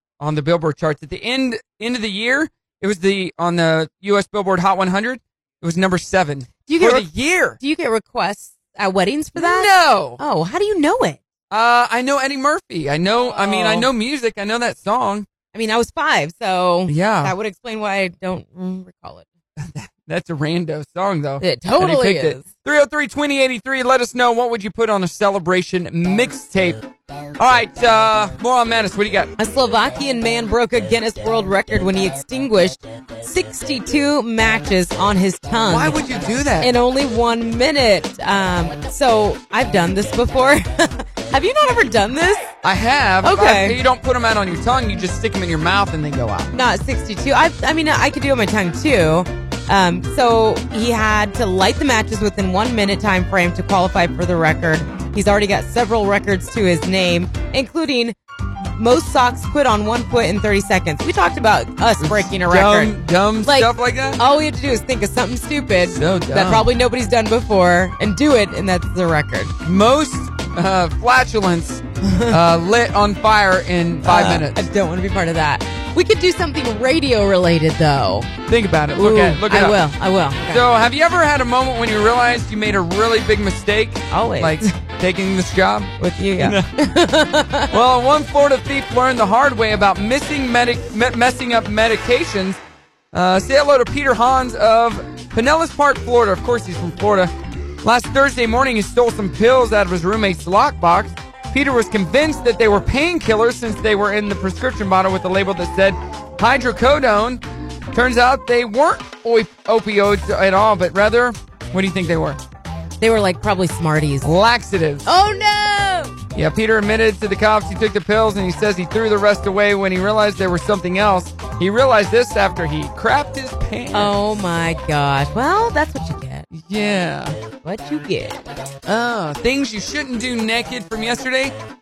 on the Billboard charts. At the end end of the year, it was the on the U.S. Billboard Hot 100. It was number seven Do you for get the re- year. Do you get requests at weddings for that? No, Oh, how do you know it? uh, I know Eddie Murphy. I know. I mean, I Oh. know music. I know that song. I mean, I was five, so Yeah, that would explain why I don't mm, recall it. that's a rando song though. It totally picked it. is. 303-2083. Let us know what would you put on a celebration mixtape. All right, uh, more on Madness. What do you got? A Slovakian man broke a Guinness World Record when he extinguished 62 matches on his tongue. Why would you do that? in only one minute. Um, so I've done this before. Have you not ever done this? I have. Okay. I- you don't put them out on your tongue. You just stick them in your mouth and they go out. Not 62. I, I mean, I could do it on my tongue too. Um, so he had to light the matches within one minute time frame to qualify for the record. He's already got several records to his name, including most socks put on one foot in 30 seconds. We talked about us breaking a record. Dumb, dumb Like- stuff like uh, that. All we have to do is think of something stupid So dumb. that probably nobody's done before and do it, and that's the record. Most uh, flatulence uh, lit on fire in five Uh, minutes. I don't want to be part of that. We could do something radio related though. Think about it. Look at Ooh, it. Look it I up. will. I will. Okay. So, have you ever had a moment when you realized you made a really big mistake? Always. Like taking this job? with you, yeah. Well, one Florida thief learned the hard way about missing medic- me- messing up medications. Uh, say hello to Peter Hans of Pinellas Park, Florida. Of course, he's from Florida. Last Thursday morning, he stole some pills out of his roommate's lockbox. Peter was convinced that they were painkillers since they were in the prescription bottle with a label that said hydrocodone. Turns out they weren't oi- opioids at all, but rather, what do you think they were? They were like probably Smarties. Laxatives. Oh no! Yeah, Peter admitted to the cops he took the pills and he says he threw the rest away when he realized there was something else. He realized this after he crapped his pants. Oh my gosh. Well, that's what you get. Yeah. What you get. Uh, things you shouldn't do naked from yesterday.